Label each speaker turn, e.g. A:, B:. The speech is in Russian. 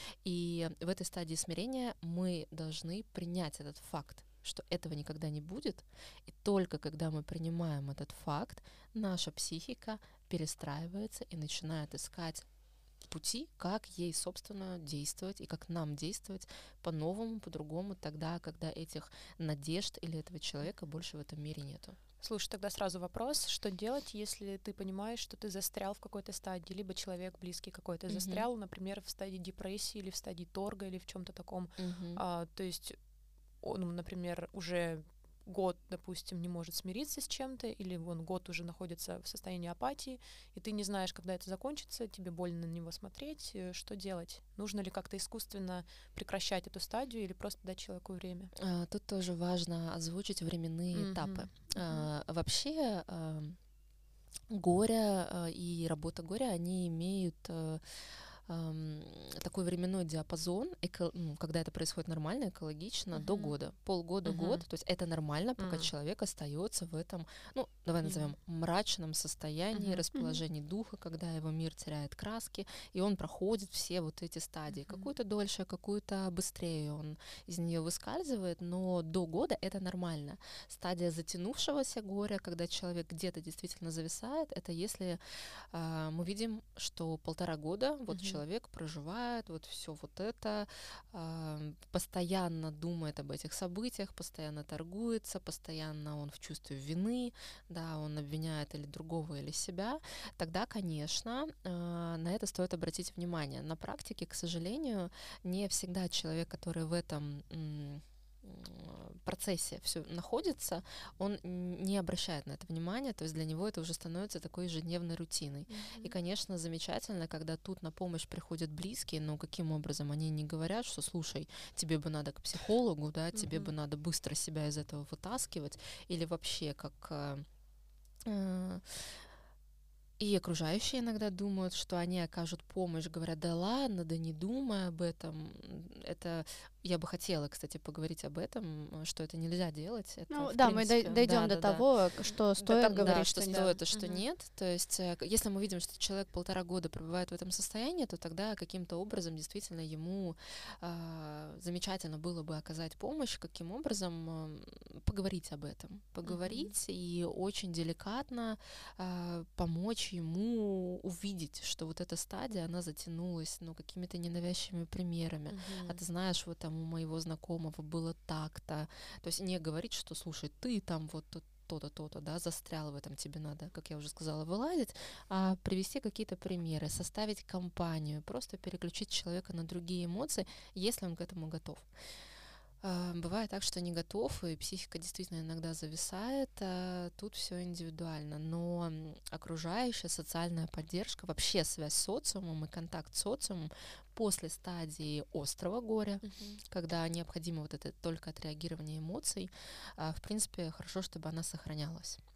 A: И в этой стадии смирения мы должны принять этот факт, что этого никогда не будет, и только когда мы принимаем этот факт, наша психика перестраивается и начинает искать пути, как ей, собственно, действовать и как нам действовать по-новому, по-другому, тогда, когда этих надежд или этого человека больше в этом мире нету.
B: Слушай, тогда сразу вопрос, что делать, если ты понимаешь, что ты застрял в какой-то стадии, либо человек близкий какой-то mm-hmm. застрял, например, в стадии депрессии или в стадии торга или в чем-то таком. Mm-hmm. А, то есть он, например, уже год, допустим, не может смириться с чем-то, или он год уже находится в состоянии апатии, и ты не знаешь, когда это закончится, тебе больно на него смотреть, э, что делать? Нужно ли как-то искусственно прекращать эту стадию или просто дать человеку время?
A: А, тут тоже важно озвучить временные mm-hmm. этапы. Mm-hmm. Вообще а, горе и работа горя, они имеют а, такой временной диапазон, эко, ну, когда это происходит нормально, экологично, uh-huh. до года. Полгода-год, uh-huh. то есть это нормально, пока uh-huh. человек остается в этом, ну, давай назовем, мрачном состоянии, uh-huh. расположении uh-huh. духа, когда его мир теряет краски, и он проходит все вот эти стадии. Uh-huh. Какую-то дольше, какую-то быстрее он из нее выскальзывает, но до года это нормально. Стадия затянувшегося горя, когда человек где-то действительно зависает, это если э, мы видим, что полтора года вот uh-huh человек проживает вот все вот это, постоянно думает об этих событиях, постоянно торгуется, постоянно он в чувстве вины, да, он обвиняет или другого, или себя, тогда, конечно, э, на это стоит обратить внимание. На практике, к сожалению, не всегда человек, который в этом процессе все находится, он не обращает на это внимания, то есть для него это уже становится такой ежедневной рутиной. Mm-hmm. И, конечно, замечательно, когда тут на помощь приходят близкие, но каким образом они не говорят, что, слушай, тебе бы надо к психологу, да, mm-hmm. тебе бы надо быстро себя из этого вытаскивать, или вообще как э, э и окружающие иногда думают, что они окажут помощь, говорят, да ладно, да не думай об этом, это я бы хотела, кстати, поговорить об этом, что это нельзя делать. Это,
C: ну, да,
A: принципе,
C: мы дойдем
A: да,
C: до
A: да,
C: того, да. что стоит
A: да,
C: говорить,
A: да,
C: что,
A: что стоит, а что
B: Мгм.
A: нет. То есть, э, если мы видим, что человек полтора года пребывает в этом состоянии, то тогда каким-то образом действительно ему а, замечательно было бы оказать помощь, каким образом м, поговорить об этом, поговорить и очень деликатно а, помочь ему увидеть, что вот эта стадия, она затянулась, ну, какими-то ненавязчивыми примерами. А
B: Мгм.
A: ты знаешь, вот там у моего знакомого было так-то. То есть не говорить, что, слушай, ты там вот тут то-то, то-то, да, застрял в этом, тебе надо, как я уже сказала, вылазить, а привести какие-то примеры, составить компанию, просто переключить человека на другие эмоции, если он к этому готов. А, Бывает так, что не готов, и психика действительно иногда зависает. а Тут все индивидуально. Но окружающая социальная поддержка, вообще связь с социумом и контакт с социумом после стадии острого горя,
B: Мгм.
A: когда необходимо вот это только отреагирование эмоций, а, в принципе, хорошо, чтобы она сохранялась.